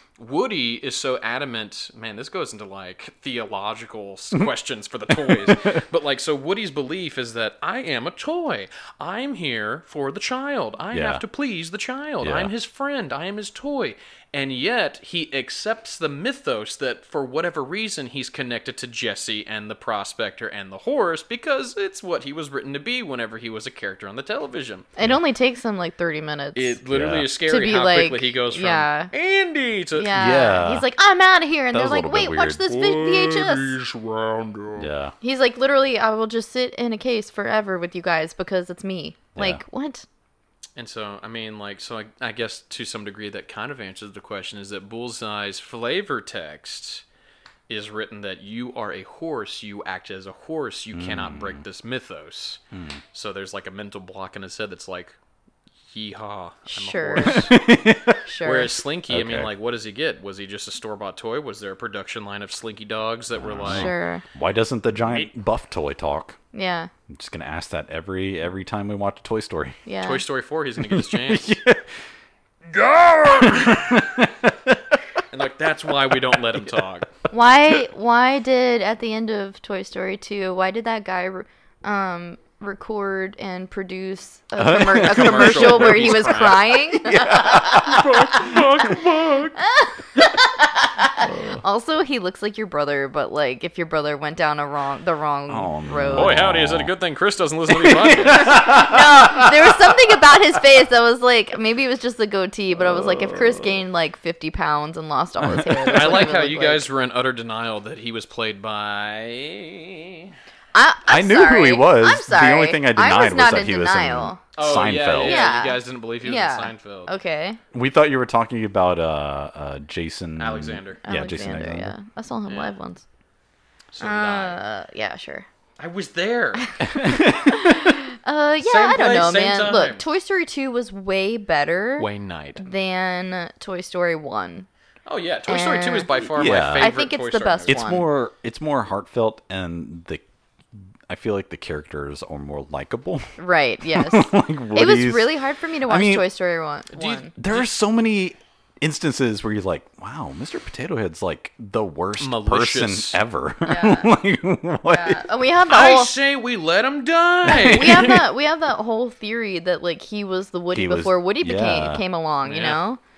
Woody is so adamant, man, this goes into like theological s- questions for the toys. but like so Woody's belief is that I am a toy. I'm here for the child. I Yeah. have to please the child. Yeah. I'm his friend. I am his toy. And yet he accepts the mythos that for whatever reason he's connected to Jesse and the prospector and the horse because it's what he was written to be whenever he was a character on the television. It only takes them like 30 minutes. It literally Yeah. is scary be how like- quickly he goes from yeah. Andy to yeah. Yeah. He's like, I'm out of here. And That they're was a like, little bit wait, watch weird. this vi- VHS. Yeah. He's like, literally, I will just sit in a case forever with you guys because it's me. Like, what? And so, I mean, like, so I, I guess to some degree that kind of answers the question is that Bullseye's flavor text is written that you are a horse, you act as a horse, you cannot break this mythos. So there's like a mental block in his head that's like, yeehaw. I'm Sure. A horse. Sure. Whereas Slinky, I mean, Okay. like, what does he get? Was he just a store bought toy? Was there a production line of Slinky dogs that were like, sure. Why doesn't the giant buff toy talk? Yeah. I'm just gonna ask that every every time we watch a Toy Story. Yeah. Toy Story 4, he's going to get his chance? And like, that's why we don't let him talk. why why did at the end of Toy Story 2 why did that guy um record and produce a, commer- a commercial where he he's was crying also he looks like your brother but like if your brother went down a wrong the wrong Oh, road Boy, howdy, is it a good thing Chris doesn't listen to these podcasts? there was something about his face that was like maybe it was just the goatee but i was like if chris gained like 50 pounds and lost all his hair that's I what like he would how look you guys were in utter denial that he was played by. I, I'm I knew who sorry. he was. The I'm only sorry. thing I was, denied was not that in he was in- denial. Oh, yeah, Yeah, Seinfeld. yeah, you Yeah. guys didn't believe he was yeah. Oh, in Seinfeld. Okay. We thought you were talking about uh, uh Jason Alexander. Yeah, Jason Alexander, Alexander. Yeah, I saw him live once. So did I. Uh, yeah, sure. I was there. Uh, yeah, Same I don't place, know, same man. time. Look, Toy Story Two was way better Wayne Knight. than Toy Story One. Oh yeah, Toy Story Two Uh, is by far Yeah. my I favorite. think it's Toy the Story best movie. It's one. more it's more heartfelt and the I feel like the characters are more likable. Right? Yes. like it was Woody's- really hard for me to watch mean, Toy Story One. do you- one. there are so many instances where you're like, wow, Mr. Potato Head's like the worst Malicious. person ever. Yeah. like, what? Uh, and we have the I whole. say we let him die. we have that. We have that whole theory that like he was the Woody He was- before Woody became yeah. came along. You Yeah. know.